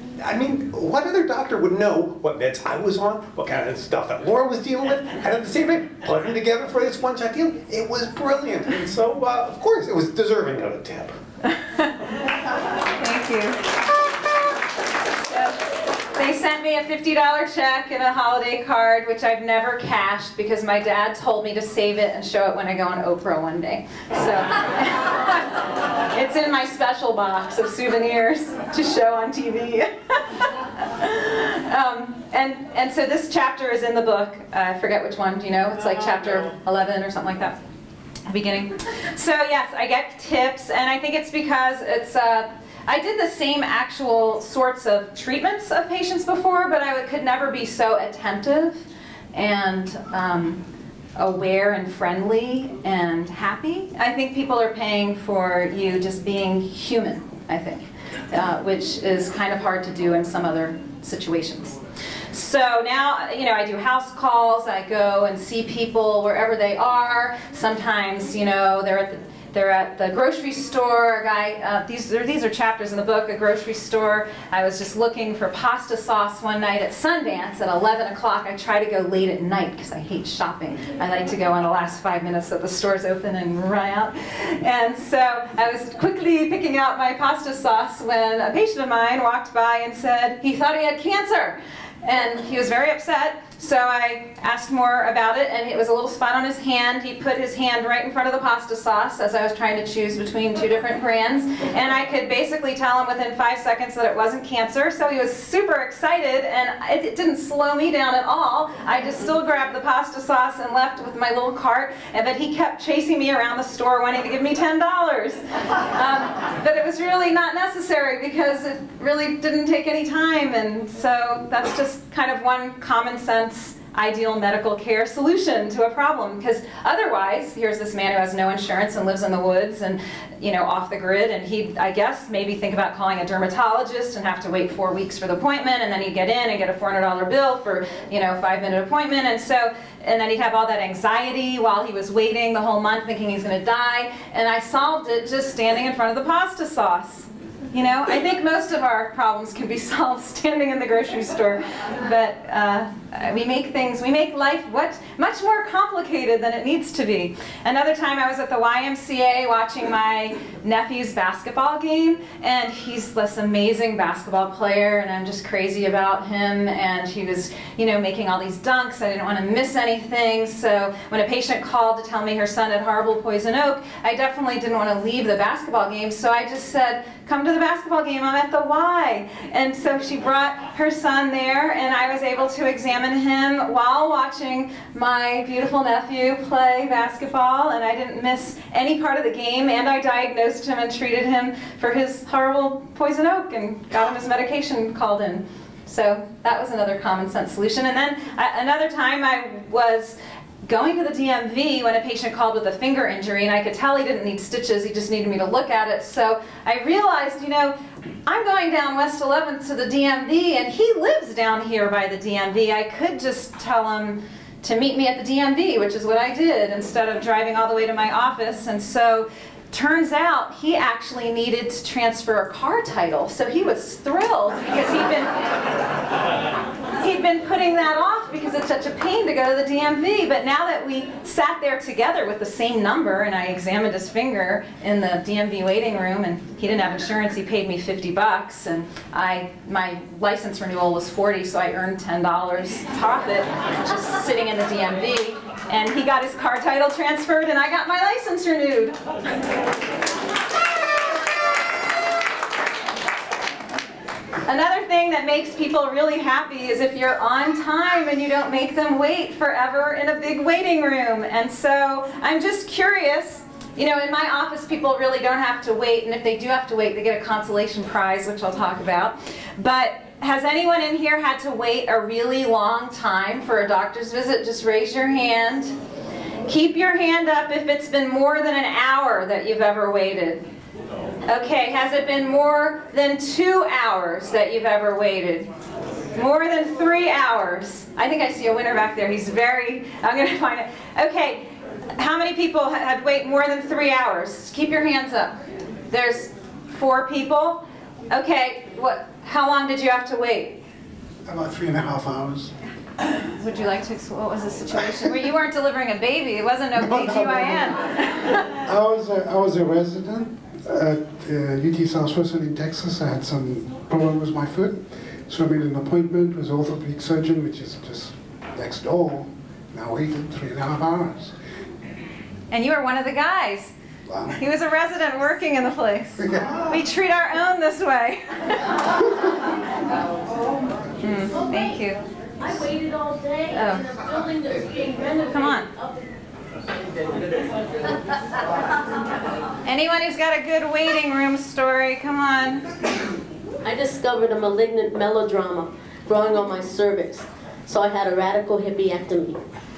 I mean, what other doctor would know what meds I was on, what kind of stuff that Laura was dealing with, and at the same time, put them together for this one shot deal? It was brilliant. And so, uh, of course, it was deserving of a tip. Thank you. They sent me a $50 check and a holiday card, which I've never cashed because my dad told me to save it and show it when I go on Oprah one day. So it's in my special box of souvenirs to show on TV. um, and, and so this chapter is in the book. I forget which one. Do you know? It's like chapter 11 or something like that beginning. So yes, I get tips, and I think it's because it's. Uh, I did the same actual sorts of treatments of patients before, but I could never be so attentive and um, aware and friendly and happy. I think people are paying for you just being human. I think, uh, which is kind of hard to do in some other situations. So now, you know, I do house calls. I go and see people wherever they are. Sometimes, you know, they're at the they're at the grocery store. Guy, uh, these are these are chapters in the book. A grocery store. I was just looking for pasta sauce one night at Sundance at 11 o'clock. I try to go late at night because I hate shopping. I like to go in the last five minutes that the store's open and run out. And so I was quickly picking out my pasta sauce when a patient of mine walked by and said he thought he had cancer. And he was very upset. So I asked more about it, and it was a little spot on his hand. He put his hand right in front of the pasta sauce as I was trying to choose between two different brands. And I could basically tell him within five seconds that it wasn't cancer. So he was super excited, and it, didn't slow me down at all. I just still grabbed the pasta sauce and left with my little cart, and but he kept chasing me around the store wanting to give me $10. Um, but it was really not necessary because it really didn't take any time, and so that's just kind of one common sense ideal medical care solution to a problem. Because otherwise here's this man who has no insurance and lives in the woods and you know off the grid and he'd i guess maybe think about calling a dermatologist and have to wait four weeks for the appointment and then he'd get in and get a $400 bill for you know five minute appointment. And so and then he'd have all that anxiety while he was waiting the whole month thinking he's going to die. And i solved it just standing in front of the pasta sauce you know, I think most of our problems can be solved standing in the grocery store, but uh, we make things, we make life what much more complicated than it needs to be. Another time I was at the YMCA watching my nephew's basketball game, and he's this amazing basketball player, and I'm just crazy about him, and he was, you know, making all these dunks. I didn't want to miss anything, so when a patient called to tell me her son had horrible poison oak, I definitely didn't want to leave the basketball game, so I just said, come to the basketball game, I'm at the Y. And so she brought her son there, and I was able to examine him while watching my beautiful nephew play basketball, and I didn't miss any part of the game, and I diagnosed him and treated him for his horrible poison oak and got him his medication called in. So that was another common sense solution. And then uh, another time I was going to the DMV when a patient called with a finger injury and I could tell he didn't need stitches, he just needed me to look at it. So I realized, you know, I'm going down West 11th to the DMV and he lives down here by the DMV. I could just tell him to meet me at the DMV, which is what I did, instead of driving all the way to my office. And so turns out he actually needed to transfer a car title. So he was thrilled because he'd been he'd been putting that off because it's such a pain to go to the DMV. But now that we sat there together with the same number and I examined his finger in the DMV waiting room and he didn't have insurance, he paid me 50 bucks and I my license renewal was 40, so I earned $10 profit just sitting in the DMV. And he got his car title transferred and I got my license renewed. Another thing that makes people really happy is if you're on time and you don't make them wait forever in a big waiting room. And so I'm just curious, you know, in my office people really don't have to wait, and if they do have to wait, they get a consolation prize, which I'll talk about. But has anyone in here had to wait a really long time for a doctor's visit? Just raise your hand. Keep your hand up if it's been more than an hour that you've ever waited. Okay, has it been more than two hours that you've ever waited? More than three hours. I think I see a winner back there. He's very, I'm going to find it. Okay, how many people had wait more than three hours? Keep your hands up. There's four people. Okay, what? How long did you have to wait? About three and a half hours. Would you like to, what was the situation? Where you weren't delivering a baby, it wasn't no No, no, no, no. I was a, I was a resident at uh, UT Southwestern in Texas. I had some problem with my foot, so I made an appointment with orthopedic surgeon, which is just next door. And I waited three and a half hours. And you were one of the guys. Wow. He was a resident working in the place. We treat our own this way. Hmm, Thank you. I waited all day Oh. in a building that's being renovated. Come on. Anyone who's got a good waiting room story, come on. I discovered a malignant melanoma growing on my cervix, so I had a radical hippieectomy.